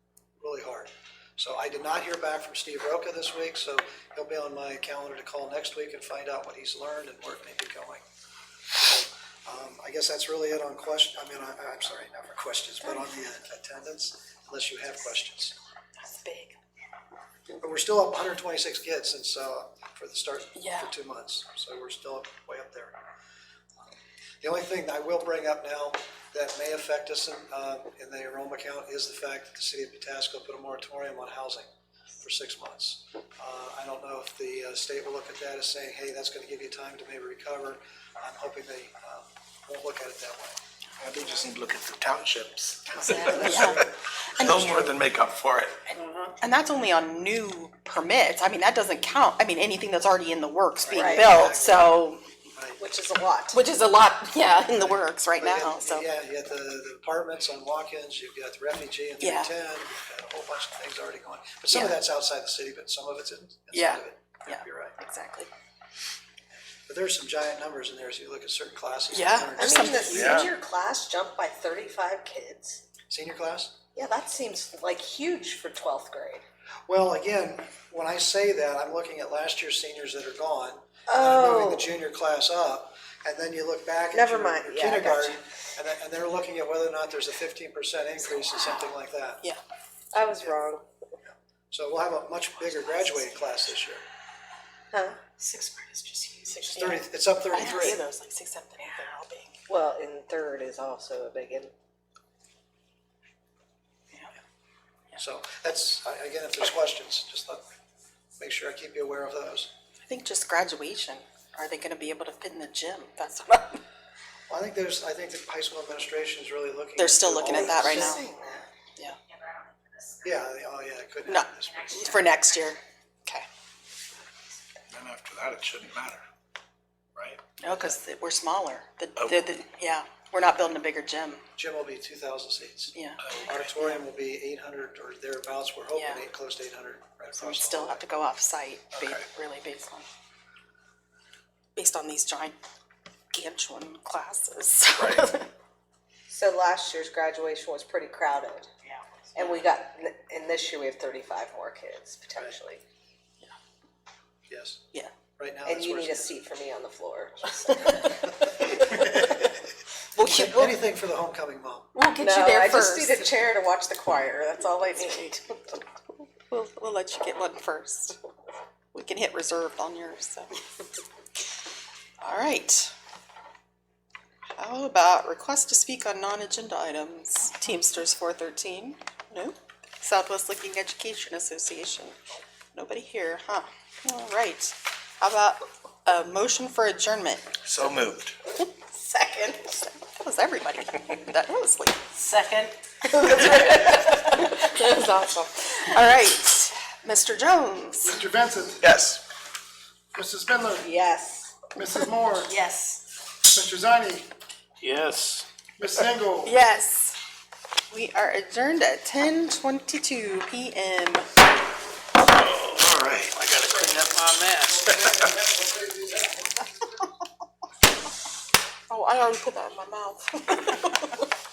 really hard. So I did not hear back from Steve Roca this week, so he'll be on my calendar to call next week and find out what he's learned and where it may be going. Um, I guess that's really it on question, I mean, I, I'm sorry, not for questions, but on the uh, attendance, unless you have questions. That's big. But we're still up hundred and twenty-six kids since, uh, for the start, Yeah. for two months, so we're still up- way up there. The only thing that I will bring up now that may affect us in, uh, in the enrollment count is the fact that the city of Patasko put a moratorium on housing for six months. Uh, I don't know if the uh, state will look at that as saying, hey, that's gonna give you time to maybe recover. I'm hoping they, uh, won't look at it that way. I think just need to look at the townships. Exactly, yeah. And- No more than make up for it. And that's only on new permits. I mean, that doesn't count. I mean, anything that's already in the works being Right. built, so, which is a lot. which is a lot, yeah, in the works right But now, yet- so. Yeah, you got the, the apartments on walk-ins, you've got the refugee in three Yeah. ten, you've got a whole bunch of things already going. But some of Yeah. that's outside the city, but some of it's in, Yeah. inside of it. Yeah. You're right. Exactly. But there's some giant numbers in there, as you look at certain classes. Yeah. there are I some- mean, the Yeah. senior class jumped by thirty-five kids. Senior class? Yeah, that seems like huge for twelfth grade. Well, again, when I say that, I'm looking at last year's seniors that are gone. and I'm Moving the Oh. junior class up, and then you look back at Never your mind. your Yeah, I got kindergarten, you. and then, and they're looking at whether or not there's a fifteen percent increase or something like that. Yeah. I was wrong. So we'll have a much bigger graduating class this year. Huh? Sixth grade is just huge. It's thirty, it's up I didn't see thirty-three. those, like six, seven, eight, they're all big. Well, and third is also a big one. So that's, I- again, if there's questions, just let, make sure I keep you aware of those. I think just graduation. Are they gonna be able to fit in the gym? That's what, Well, I think there's, I think the high school administration is really looking. They're still into looking all at that these- right now. yeah. Yeah, they- oh, yeah, it couldn't No, happen this week. for next year. Okay. Then after that, it shouldn't matter, right? No, cause we're smaller. The, Oh. the, the, yeah, we're not building a bigger gym, Gym will be two thousand seats. yeah. Auditorium will be eight hundred or thereabouts. We're hoping Yeah. eight, close to eight hundred right So we across. the still hall. have to go off-site, ba- Okay. really based on, based on these gigantuan classes. Right. So last year's graduation was pretty crowded, and we got, and this year we have thirty-five more kids potentially. Yes, Yeah, right now. And that's you where need a it's- seat for me on the floor. we'll get, we'll, Anything for the homecoming mom. we'll get you No, I there just need first. a chair to watch the choir, that's all I need. We'll, we'll let you get one first. We can hit reserved on yours, so. All right. How about request to speak on non-agenda items? Teamsters four thirteen, no. Southwest Licking Education Association, nobody here, huh? All right. How about a motion for adjournment? So moved. Second. That was everybody. That was like. Second. That was awesome. All right, Mr. Jones. Mr. Vincent, Yes. Mrs. Spindler, Yes. Mrs. Moore, Yes. Mr. Zani, Yes. Miss Engel. Yes. We are adjourned at ten twenty-two PM. All right. I gotta clean up my mess. Oh, I already put that in my mouth.